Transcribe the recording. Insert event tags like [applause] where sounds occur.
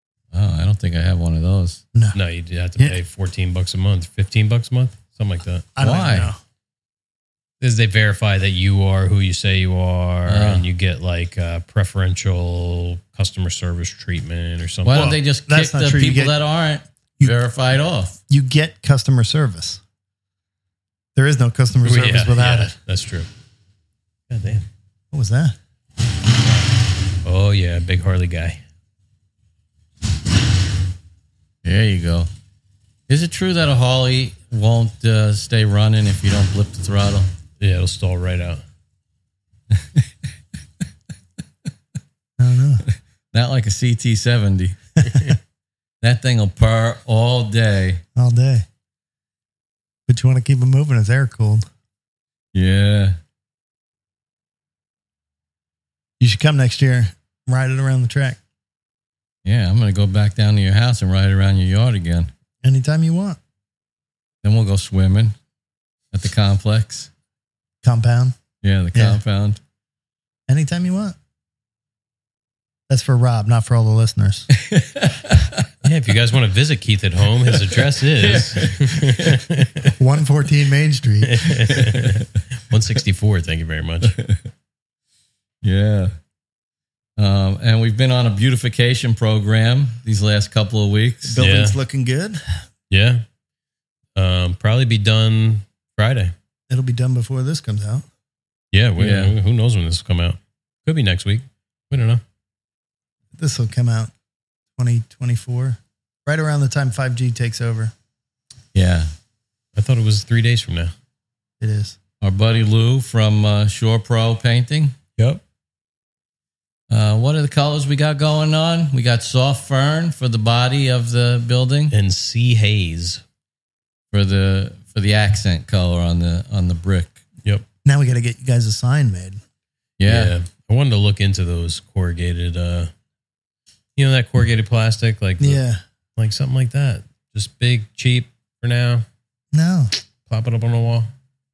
Oh, I don't think I have one of those. No, you have to Yeah. pay fourteen bucks a month, fifteen bucks a month, something like that. I don't even Why? know. Because they verify that you are who you say you are, Uh-huh. Ah. and you get like uh, preferential customer service treatment or something. Why Well, don't they just kick that's not the true. You people get- that aren't You- verified off? You get customer service. There is no customer service Yeah, without yeah, it. That's true. God damn. What was that? Oh yeah, big Harley guy. There you go. Is it true that a Holly won't uh, stay running if you don't blip the throttle? Yeah, it'll stall right [laughs] out. Not like a CT70. [laughs] that thing will purr all day. All day. But you want to keep it moving. It's air cooled. Yeah. You should come next year, ride it around the track Yeah, I'm going to go back down to your house and ride around your yard again. anytime you want. Then we'll go swimming at the complex. Compound Yeah, the Yeah. [laughs] compound. anytime you want. That's for Rob, not for all the listeners. Yeah, if you guys want to visit Keith at home, his address [laughs] is [laughs] 114 Main Street. 164. Thank you very much. Yeah. Um, and we've been on a beautification program these last couple of weeks. Building's looking good. Yeah. Um, probably be done Friday. It'll be done before this comes out. Yeah, we, Yeah. Who knows when this will come out? Could be next week. We don't know. This will come out 2024, right around the time 5G takes over. Yeah. I thought it was three days from now. It is. Our buddy Lou from uh, Shore Pro Painting. Yep. Uh, what are the colors we got going on? We got soft fern for the body of the building And C Hayes. for the for the accent color on the on the brick. Yep. Now we got to get you guys a sign made. Yeah. I wanted to look into those corrugated, uh, you know, that corrugated plastic, like the- Yeah. like something like that. Just big, cheap for now. No, Plop it up on the wall.